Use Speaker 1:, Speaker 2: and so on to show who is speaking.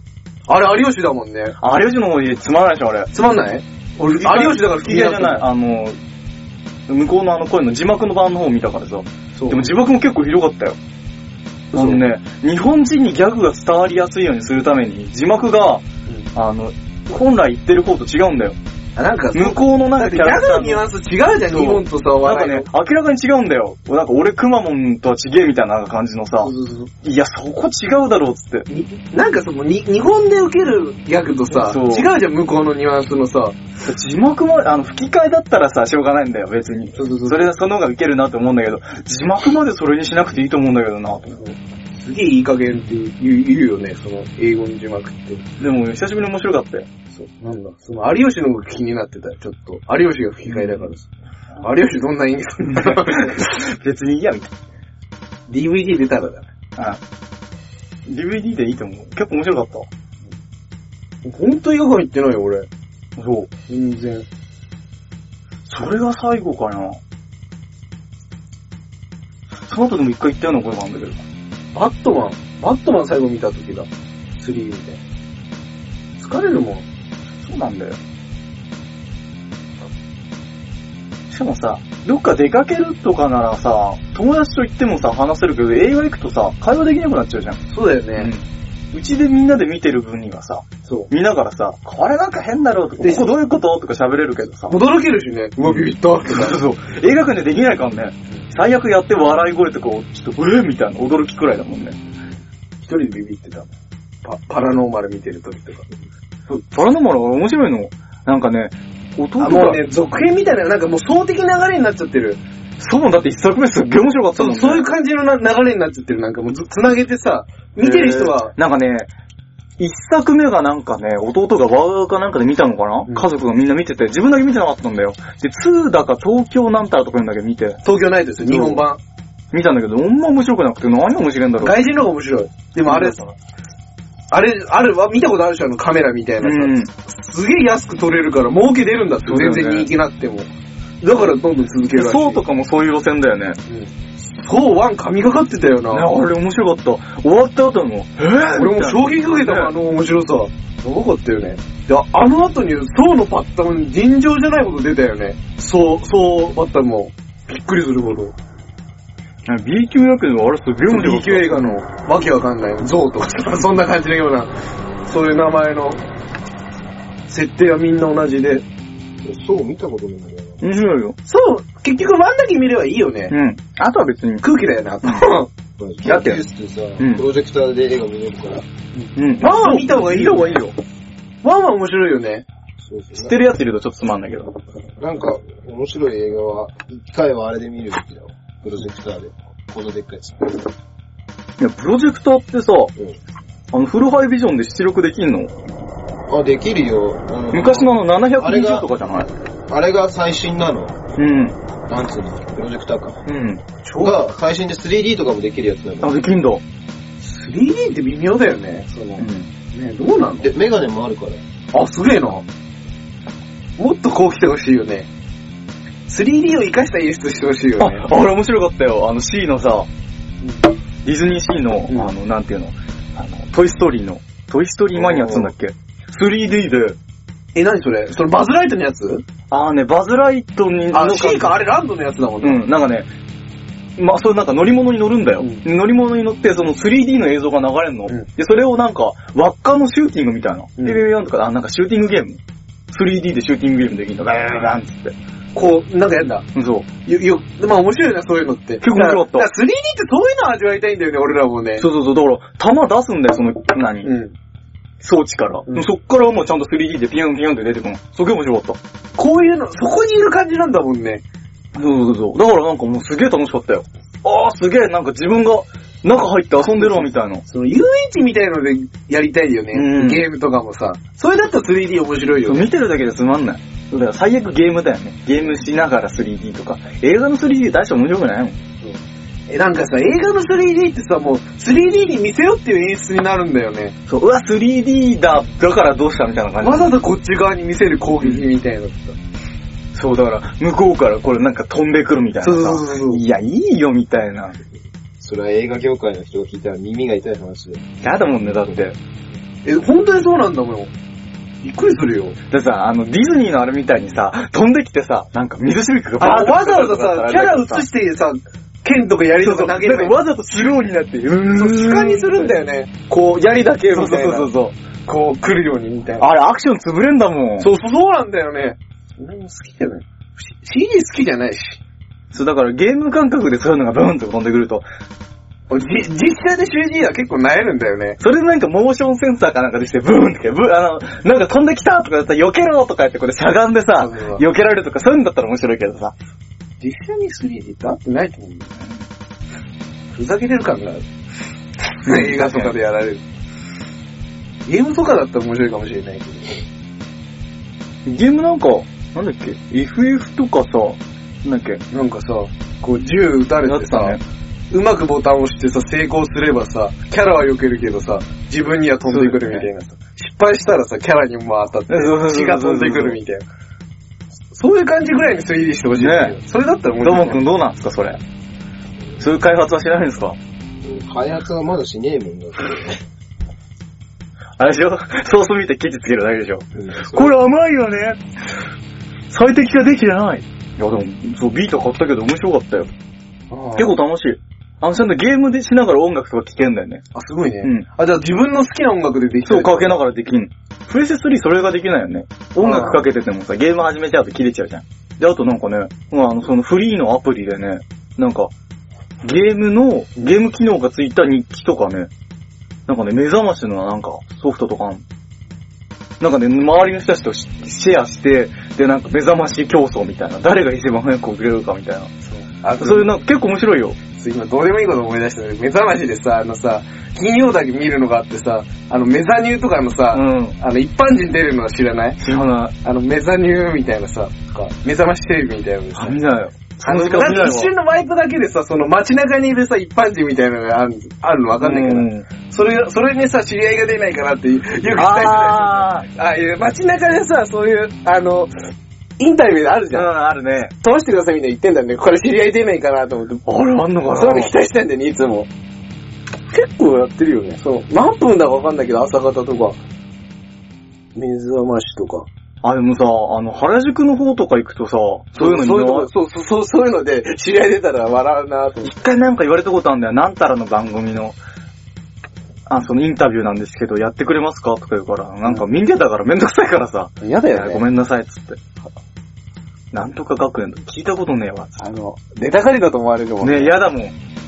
Speaker 1: あれ、有吉だもんね。
Speaker 2: あ、有吉の方つまらないでしょ、あれ。
Speaker 1: つまんない？俺、有吉だから
Speaker 2: 嫌いじゃない。あの、向こうのあの声の字幕の版の方を見たからさ。
Speaker 1: そう。
Speaker 2: でも字幕も結構ひどかったよ。あ
Speaker 1: 嘘
Speaker 2: のね、日本人にギャグが伝わりやすいようにするために、字幕が、あの、本来言ってる方と違うんだよ。
Speaker 1: あ、なんか、
Speaker 2: 向こうのなんか
Speaker 1: ギャグのニュアンス違うじゃん、日本とさ、
Speaker 2: なんかね、明らかに違うんだよ。なんか俺くまモンとは違えみたいな感じのさ
Speaker 1: そう、そうそう
Speaker 2: いや、そこ違うだろうっつって。
Speaker 1: になんかその、に日本で受けるギャグとさ、違うじゃん、向こうのニュアンスのさ。
Speaker 2: 字幕も、あの、吹き替えだったらさ、しょうがないんだよ、別に。
Speaker 1: そうそうそう
Speaker 2: それでその方がウケるなと思うんだけど、字幕までそれにしなくていいと思うんだけどな。
Speaker 1: すげえいい加減って言うよね、その、英語の字幕って。
Speaker 2: でも、久しぶりに面白かったよ。
Speaker 1: そう、なんだ。その、有吉の方が気になってたよ、ちょっと。有吉が吹き替えだからさ。有吉どんな演技するんだ
Speaker 2: 別にいいや、みたい
Speaker 1: DVD 出たらだね。
Speaker 2: な。あ DVD でいいと思う。結構面白かったわ。
Speaker 1: ほんと映画館行ってないよ、俺。
Speaker 2: そう。
Speaker 1: 全然。
Speaker 2: それが最後かな。その後でも一回行ったようなことがあるんだけど。
Speaker 1: バットマン。バットマン最後見た時だ。3で。疲れるもん。
Speaker 2: そうなんだよ。しかもさ、どっか出かけるとかならさ、友達と行ってもさ、話せるけど、映画行くとさ、会話できなくなっちゃうじゃん。
Speaker 1: そうだよね。
Speaker 2: うちでみんなで見てる分にはさ、
Speaker 1: そう。
Speaker 2: 見ながらさ、これなんか変だろうとか、
Speaker 1: で
Speaker 2: ここどういうこととか喋れるけどさ。
Speaker 1: 驚けるしね。うわ、ビビったとか。
Speaker 2: そうそう。映画館でできないからね。最悪やって笑い声とかを、ちょっと、えーみたいな驚きくらいだもんね。
Speaker 1: 一人でビビってたもん。パ、パラノーマル見てる時とか。
Speaker 2: パラノーマル面白いの？なんかね、弟
Speaker 1: あ、
Speaker 2: が、
Speaker 1: もうね、続編みたいな、なんかもう総的流れになっちゃってる。
Speaker 2: そうだって一作目すっげえ面白かった
Speaker 1: そう、
Speaker 2: もんね。
Speaker 1: そういう感じのな流れになっちゃってる。なんかもうずつなげてさ、見てる人は、
Speaker 2: えーなんかね、一作目がなんかね、弟がワーかなんかで見たのかな、
Speaker 1: うん
Speaker 2: 家族がみんな見てて、自分だけ見てなかったんだよ。で、2だか東京なんたらとか言うんだけど見て、
Speaker 1: 東京ナイトですよ、日本版。
Speaker 2: 見たんだけど、ほんま面白くなくて何が面白いんだろう。
Speaker 1: 外人の方が面白い。でもあれ、あれ、あるわ、見たことあるでしょ、あのカメラみたいなさ。
Speaker 2: うん。
Speaker 1: すげえ安く撮れるから儲け出るんだって、
Speaker 2: そうだよね
Speaker 1: 全然人気なくても。だからどんどん続けるらしい。
Speaker 2: そうとかもそういう路線だよね。
Speaker 1: そう、ワン神がかってたよな。
Speaker 2: ねあれ面白かった。終わった後も、えー、
Speaker 1: 俺も衝撃受けたもん、あの面白さ。すごかったよね。で、あの後に、そうのパッターン、尋常じゃないこと出たよね。そう、そうパッターンも、びっくりするほど。
Speaker 2: B 級だけど、あれすげえ面白か
Speaker 1: B。級映画の、わけわかんない、ゾウとかさ、そんな感じのような、そういう名前の、設定はみんな同じで。
Speaker 3: そう見たことないんだよ
Speaker 2: 面白いよ。
Speaker 1: そう、結局ワンだけ見ればいいよね。
Speaker 2: うん。あとは別に。
Speaker 1: 空気だよね、あと。
Speaker 3: な。
Speaker 2: だって
Speaker 3: 研究室でさ、
Speaker 2: うん
Speaker 3: プロジェクターで映画見れるから。
Speaker 2: うん。
Speaker 1: ワンは見た方がいい
Speaker 2: 方がいいよ。
Speaker 1: ワンは面白いよね。
Speaker 3: そうそう
Speaker 2: 知ってるやついるとちょっとつまんないけど。
Speaker 3: なんか、面白い映画は、一回はあれで見るべきだよ。プロジェクターで。このでっかいやつ。
Speaker 2: いや、プロジェクターってさ、あの、フルハイビジョンで出力できんの？
Speaker 3: うん。あ、できるよ。うん
Speaker 2: 昔のあの
Speaker 3: あれが
Speaker 2: 720とかじゃない？
Speaker 3: あれが最新なの。
Speaker 2: うん。
Speaker 3: なんつうのプロジェクターか。
Speaker 2: うん。
Speaker 3: が、最新で 3D とかもできるやつな
Speaker 2: あ、
Speaker 3: の。
Speaker 2: できんだ。
Speaker 1: 3D って微妙だよね。その、
Speaker 2: うん。
Speaker 1: ねどうなの？
Speaker 3: で、メガネもあるから。
Speaker 1: あ、すげえな。もっとこう来てほしいよね。3D を活かした演出してほしいよね。
Speaker 2: あ、あれ面白かったよ。あの C のさ、ディズニーシーの、
Speaker 1: うん
Speaker 2: あの、なんていうの、あの、トイストーリーの、トイストーリーマニアっつうんだっけ ?3D で、
Speaker 1: え、何それ？それバズライトのやつ？
Speaker 2: あーね、バズライトに、
Speaker 1: あ、
Speaker 2: の
Speaker 1: C か、あれランドのやつだもんね。
Speaker 2: うん、なんかね、まあ、そういうなんか乗り物に乗るんだよ。
Speaker 1: うん
Speaker 2: で乗り物に乗って、その 3D の映像が流れるの。
Speaker 1: うん
Speaker 2: で、それをなんか、輪っかのシューティングみたいな。
Speaker 1: うん
Speaker 2: で、ビビビンとか、あ、なんかシューティングゲーム。3D でシューティングゲームできるの。ガーガーンって。
Speaker 1: こう、なんかやんだ。
Speaker 2: うんそう。
Speaker 1: よ、よ、まあ面白いな、そういうのって。
Speaker 2: 結構面白かった
Speaker 1: だら 3D ってそういうの味わいたいんだよね、俺らもね。
Speaker 2: そうそうそう、だから、弾出すんだよ、その、何、
Speaker 1: うん。
Speaker 2: 装置から。
Speaker 1: うん
Speaker 2: そっからもうちゃんと 3D でピヨンピヨンって出てくるの。すげえ面白かった。
Speaker 1: こういうの、そこにいる感じなんだもんね。
Speaker 2: そうそうそう。だからなんかもうすげえ楽しかったよ。あーすげえ、なんか自分が中入って遊んでるわみたいな。
Speaker 1: その遊園地みたいのでやりたいよね。
Speaker 2: うん
Speaker 1: ゲームとかもさ。それだったら 3D 面白いよね。
Speaker 2: 見てるだけでつまんない。だから最悪ゲームだよね。ゲームしながら 3D とか。映画の 3D 大して面白くないもん。
Speaker 1: え、なんかさ、映画の 3D ってさ、もう 3D に見せよっていう演出になるんだよね。
Speaker 2: そう、うわ、3D だ、だからどうしたみたいな感じ。
Speaker 1: わざわざこっち側に見せる攻撃みたいなのってさ。
Speaker 2: そう、だから、向こうからこれなんか飛んでくるみたいなさ。
Speaker 1: そうそうそうそう
Speaker 2: いや、いいよ、みたいな。
Speaker 3: それは映画業界の人が聞いたら耳が痛い話で。
Speaker 2: やだもんね、だって。
Speaker 1: え、本当にそうなんだもん。びっくりするよ。
Speaker 2: でさ、あの、ディズニーのあれみたいにさ、飛んできてさ、なんか水しぶきが
Speaker 1: あ、
Speaker 2: バーッと
Speaker 1: わざわざさ、キャラ映
Speaker 2: て
Speaker 1: してさ、剣とか槍とか投げる
Speaker 2: なんかわざとスローになって、うーん
Speaker 1: そう、主観にするんだよね。こう、槍だけ
Speaker 2: そう
Speaker 1: みたいな。
Speaker 2: そうそうそう。
Speaker 1: こう来るようにみたいな。
Speaker 2: あれアクション潰れんだもん。
Speaker 1: そうそうそうなんだよね。俺も好きじゃない。し CD 好きじゃないし。
Speaker 2: そう、だからゲーム感覚でそういうのがブーンと飛んでくると、
Speaker 1: 俺じ実際で CD は結構萎えるんだよね。
Speaker 2: それでなんかモーションセンサーかなんかでして、ブーンって、ブー、あの、なんか飛んできたとかだったら避けろとか言ってこれしゃがんでさ
Speaker 1: そうそうそう、
Speaker 2: 避けられるとかそういうんだったら面白いけどさ。
Speaker 1: 実際に 3D って合ってないと思うんだよね。ふざけてる感がある。映画とかでやられる。ゲームとかだったら面白いかもしれないけど。
Speaker 2: ゲームなんか、なんだっけ ?FF とかさ、なんだっけ？
Speaker 1: なんかさ、こう銃撃たれてさ、うまくボタンを押してさ、成功すればさ、キャラは避けるけどさ、自分には飛んでくるみたいなさ。失敗したらさ、キャラにも当たって血が飛んでくるみたいな。そういう感じぐらいに 3D してほしいんだよ。それだったら面
Speaker 2: どう
Speaker 1: 白い。
Speaker 2: もくんどうなんですかそれ。そういう開発はしないんですか？
Speaker 3: 開発はまだしねえもんだって。
Speaker 2: あれでしょ？ソース見てケチつけるだけでしょ？
Speaker 3: うん
Speaker 2: これ甘いよね最適化できてない。いやでも、そう、ビート買ったけど面白かったよ。結構楽しい。あの、ちゃんとゲームでしながら音楽とか聴けんだよね。
Speaker 1: あ、すごいね。
Speaker 2: うん
Speaker 1: あ、じゃあ自分の好きな音楽でできた
Speaker 2: そう、かけな
Speaker 1: が
Speaker 2: がらできん。プレステ3それができないよね。音楽かけててもさ、ゲーム始めちゃうと切れちゃうじゃん。で、あとなんかね、まあ、あの、そのフリーのアプリでね、なんか、ゲームの、ゲーム機能がついた日記とかね、なんかね、目覚ましのなんか、ソフトとかあんのなんかね、周りの人たちとシシェアして、で、なんか目覚まし競争みたいな。誰が一番早く起きれるかみたいな。
Speaker 1: あ
Speaker 2: そういうなんか結構面白いよ。
Speaker 1: 今どうでもいいこと思い出したね。目覚ましでさ、あのさ、金曜だけ見るのがあってさ、あの、メザニューとかのさ、
Speaker 2: うん。
Speaker 1: あの、一般人出るのは知らない？
Speaker 2: 知らない。
Speaker 1: あの、メザニューみたいなさ、か目覚ましテレビみたいなのでさ
Speaker 2: あ、見ないよ。そ
Speaker 1: あの、なんか。一瞬のワイプだけでさ、その街中にいるさ、一般人みたいなのがあるあるのわかんないから、
Speaker 2: うん
Speaker 1: それ、それにさ、知り合いが出ないかなって、よく期待してた
Speaker 2: あー。
Speaker 1: あ、街中でさ、そういう、あの、インタビューであるじ
Speaker 2: うん、
Speaker 1: ゃん。
Speaker 2: あるね。
Speaker 1: 通してくださいみたいな言ってんだよね。これ知り合い出ないかなと思って。
Speaker 2: あれあんのかな
Speaker 1: そういうの期待してんだよね、いつも。結構やってるよね。そう。何分だかわかんないけど、朝方とか。水覚ましとか。
Speaker 2: あ、でもさ、あの、原宿の方とか行くとさ、そういうの
Speaker 1: そういうと
Speaker 2: に
Speaker 1: こそうそうそう、そういうので、知り合い出たら笑うなと思って。
Speaker 2: 一回なんか言われたことあるんだよ。なんたらの番組の、あ、そのインタビューなんですけど、やってくれますか？とか言うから、なんか見てたからめんどくさいからさ、
Speaker 1: 嫌だよね。
Speaker 2: ごめんなさいっつって。なんとか学園だ。聞いたことねえわ。
Speaker 1: あの、出たがりだと思われるもん
Speaker 2: ねえ、嫌だもん。